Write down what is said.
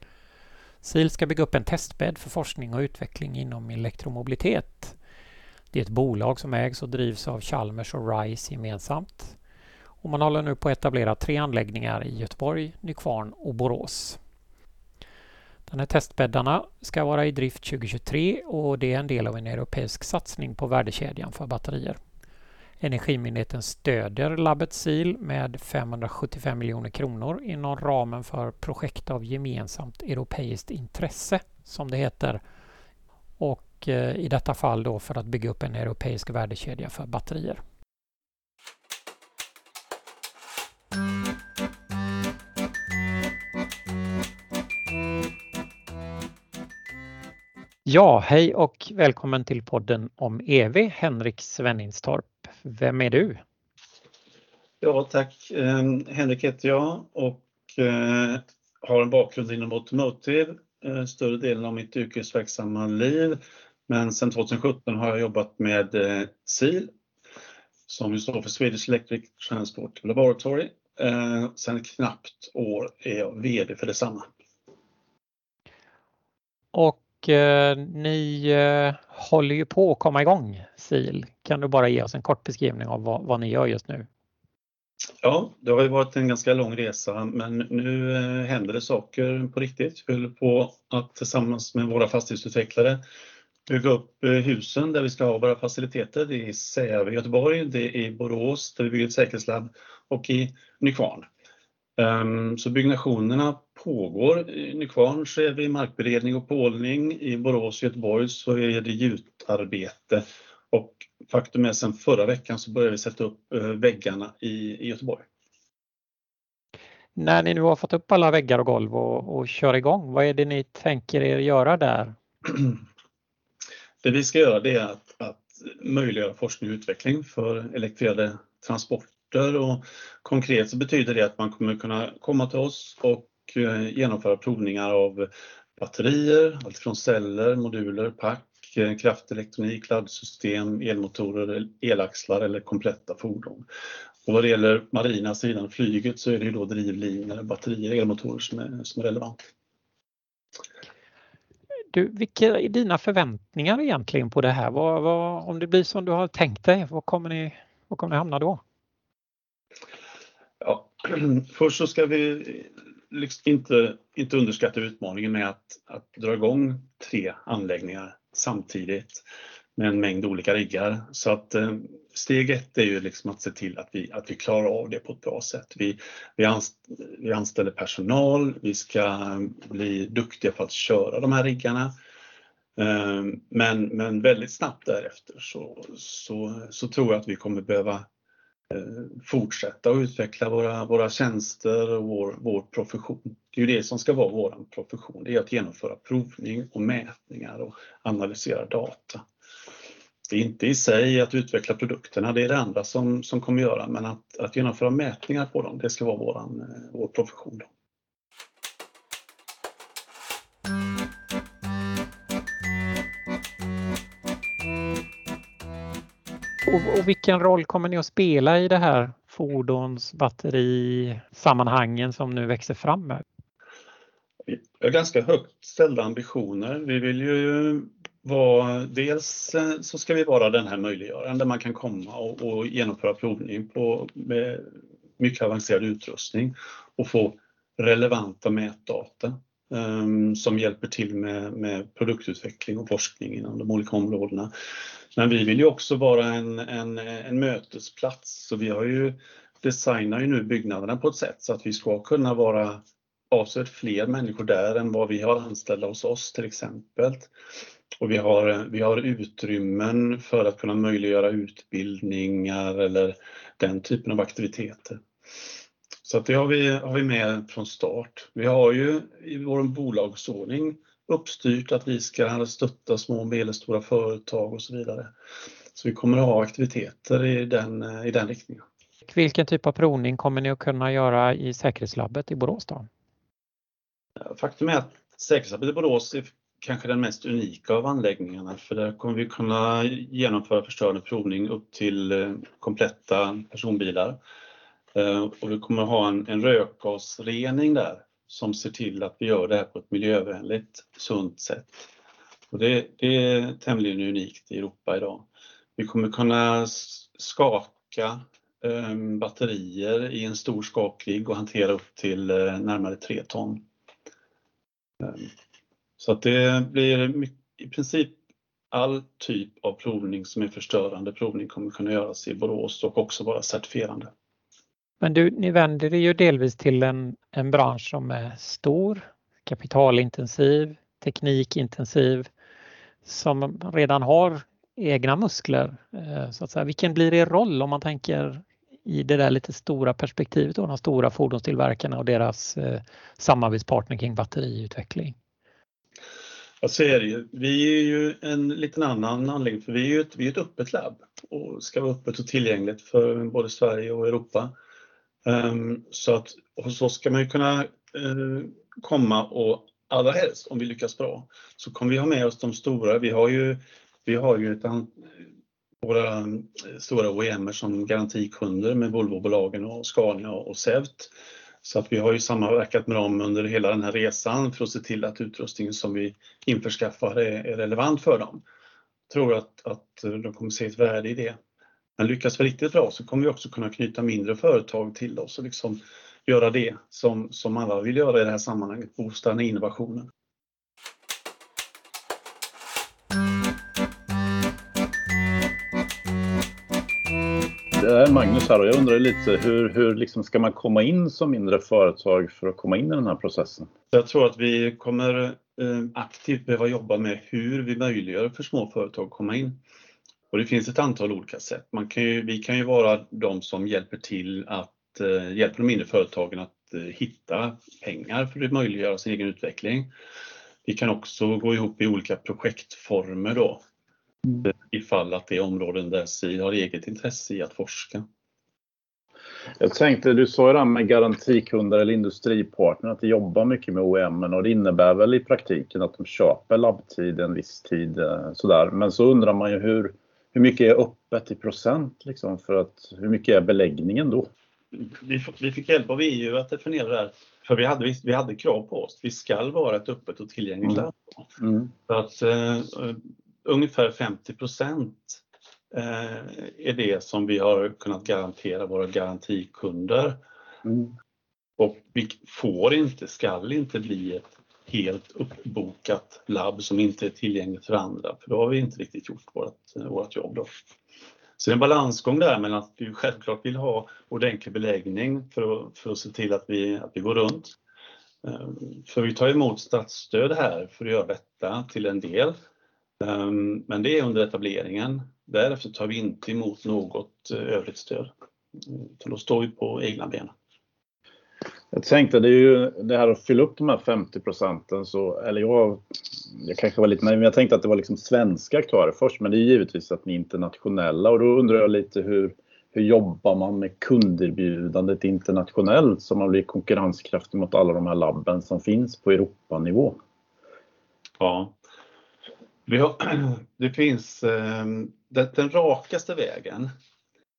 SEAL ska bygga upp en testbädd för forskning och utveckling inom elektromobilitet. Det är ett bolag som ägs och drivs av Chalmers och RISE gemensamt. Och man håller nu på att etablera tre anläggningar i Göteborg, Nykvarn och Borås. De här testbäddarna ska vara i drift 2023 och det är en del av en europeisk satsning på värdekedjan för batterier. Energimyndigheten stödjer labbet SIL med 575 miljoner kronor inom ramen för projekt av gemensamt europeiskt intresse som det heter. Och eh, i detta fall då för att bygga upp en europeisk värdekedja för batterier. Ja, hej och välkommen till podden om EV, Henrik Svenningstorp. Vem är du? Ja, tack. Ehm, Henrik heter jag och eh, har en bakgrund inom automotive eh, större delen av mitt yrkesverksamma liv. Men sedan 2017 har jag jobbat med eh, SIL som ju står för Swedish Electric Transport Laboratory. Sen knappt år är jag VD för detsamma. Och Eh, ni eh, håller ju på att komma igång SIL. Kan du bara ge oss en kort beskrivning av vad, vad ni gör just nu? Ja, det har ju varit en ganska lång resa men nu eh, händer det saker på riktigt. Vi håller på att tillsammans med våra fastighetsutvecklare bygga upp eh, husen där vi ska ha våra faciliteter. Det är i Säve i Göteborg, det är i Borås där vi bygger ett säkerhetslabb och i Nykvarn. Ehm, så byggnationerna pågår. I Nykvarn så är vi markberedning och pålning. I Borås och Göteborg så är det gjutarbete. Och faktum är sen förra veckan så började vi sätta upp eh, väggarna i, Göteborg. När ni nu har fått upp alla väggar och golv och, och kör igång, vad är det ni tänker er göra där? Det vi ska göra det är att, att möjliggöra forskning och utveckling för elektrifierade transporter och konkret så betyder det att man kommer kunna komma till oss och eh, genomföra provningar av batterier, allt från celler, moduler, pack, eh, kraftelektronik, laddsystem, elmotorer, elaxlar eller kompletta fordon. Och vad det gäller marina sidan, flyget, så är det ju då drivlinor, batterier, elmotorer som är, som är relevant. Du, vilka är dina förväntningar egentligen på det här? Vad, vad, om det blir som du har tänkt dig, var kommer ni, var kommer ni hamna då? Ja, först så ska vi liksom inte, inte underskatta utmaningen med att, att dra igång tre anläggningar samtidigt med en mängd olika riggar. Så att eh, steg ett är ju liksom att se till att vi, att vi klarar av det på ett bra sätt. Vi, vi, anst, vi anställer personal, vi ska bli duktiga på att köra de här riggarna. Eh, men, men väldigt snabbt därefter så, så, så tror jag att vi kommer behöva Eh, fortsätta att utveckla våra, våra tjänster och vår, vår profession. Det är ju det som ska vara vår profession, det är att genomföra provning och mätningar och analysera data. Det är inte i sig att utveckla produkterna, det är det andra som, som kommer göra, men att, att genomföra mätningar på dem, det ska vara våran, eh, vår profession. Då. Och, och, vilken roll kommer ni att spela i det här fordonsbatterisammanhangen som nu växer fram? Med? Vi har ganska högt ställda ambitioner. Vi vill ju vara, dels eh, så ska vi vara den här möjliggöraren där man kan komma och, och genomföra provning på med mycket avancerad utrustning och få relevanta mätdata Ehm, som hjälper till med, med produktutveckling och forskning inom de olika områdena. Men vi vill ju också vara en, en, en mötesplats så vi har ju designar ju nu byggnaderna på ett sätt så att vi ska kunna vara avsevärt fler människor där än vad vi har anställda hos oss till exempel. Och vi har, vi har utrymmen för att kunna möjliggöra utbildningar eller den typen av aktiviteter. Så att det har vi, har vi med från start. Vi har ju i vår bolagsordning uppstyrt att vi ska stötta små och medelstora företag och så vidare. Så vi kommer att ha aktiviteter i den, i den riktningen. Vilken typ av provning kommer ni att kunna göra i säkerhetslabbet i Borås då? Faktum är att säkerhetslabbet i Borås är kanske den mest unika av anläggningarna för där kommer vi kunna genomföra förstörande provning upp till eh, kompletta personbilar. Eh, och vi kommer ha en, en rökgasrening där som ser till att vi gör det här på ett miljövänligt, sunt sätt. Och det, det är tämligen unikt i Europa idag. Vi kommer kunna skaka eh, batterier i en stor skakrigg och hantera upp till eh, närmare 3 ton. Ehm, så att det blir i princip all typ av provning som är förstörande provning kommer kunna göras i Borås och också vara certifierande. Men du, ni vänder er ju delvis till en, en bransch som är stor, kapitalintensiv, teknikintensiv, som redan har egna muskler. Eh, så att säga. Vilken blir er roll om man tänker i det där lite stora perspektivet, då, de stora fordonstillverkarna och deras eh, samarbetspartner kring batteriutveckling? Jag ser det Vi är ju en liten annan anläggning för vi är ju ett, vi är ett öppet labb och ska vara öppet och tillgängligt för både Sverige och Europa. Ehm, så att hos oss ska man ju kunna eh, komma och allra helst om vi lyckas bra så kommer vi ha med oss de stora. Vi har ju, vi har ju ett, våra eh, stora OEM som garantikunder med Volvobolagen och Scania och Sevt. Så att vi har ju samverkat med dem under hela den här resan för att se till att utrustningen som vi införskaffar är, är relevant för dem. Jag tror att, att de kommer se ett värde i det. Men lyckas vi riktigt bra så kommer vi också kunna knyta mindre företag till oss och liksom göra det som, som alla vill göra i det här sammanhanget, boosta innovationen. Det är Magnus här och jag undrar lite hur, hur liksom ska man komma in som mindre företag för att komma in i den här processen? Jag tror att vi kommer eh, aktivt behöva jobba med hur vi möjliggör för små företag att komma in. Och det finns ett antal olika sätt. Man kan ju, vi kan ju vara de som hjälper till att eh, hjälpa de mindre företagen att eh, hitta pengar för att möjliggöra sin egen utveckling. Vi kan också gå ihop i olika projektformer då mm. ifall att det är områden där SID har eget intresse i att forska. Jag tänkte, du sa ju det här med garantikunder eller industripartner, att de jobbar mycket med OEM och det innebär väl i praktiken att de köper labbtid en viss tid eh, sådär. Men så undrar man ju hur, hur mycket är öppet i procent liksom för att hur mycket är beläggningen då? Vi, vi fick hjälp av EU att definiera det här. För vi hade, vi hade krav på oss. Vi ska vara ett öppet och tillgängligt mm. Mm. Så att uh, ungefär 50 procent uh, är det som vi har kunnat garantera våra garantikunder. Mm. Och vi får inte, skall inte bli ett helt uppbokat labb som inte är tillgängligt för andra, för då har vi inte riktigt gjort vårt, vårt jobb. Då. Så det är en balansgång där mellan att vi självklart vill ha ordentlig beläggning för att, för att se till att vi, att vi går runt. Ehm, för vi tar emot statsstöd här för att göra detta till en del. Ehm, men det är under etableringen. Därefter tar vi inte emot något eh, övrigt stöd. Mm, Utan då står vi på egna ben. Jag tänkte det är ju det här att fylla upp de här 50 procenten så, eller jag, jag kanske var lite naiv, men jag tänkte att det var liksom svenska aktörer först, men det är givetvis att ni är internationella och då undrar jag lite hur, hur jobbar man med kunderbjudandet internationellt så man blir konkurrenskraftig mot alla de här labben som finns på Europanivå? Ja, det finns ehm, den rakaste vägen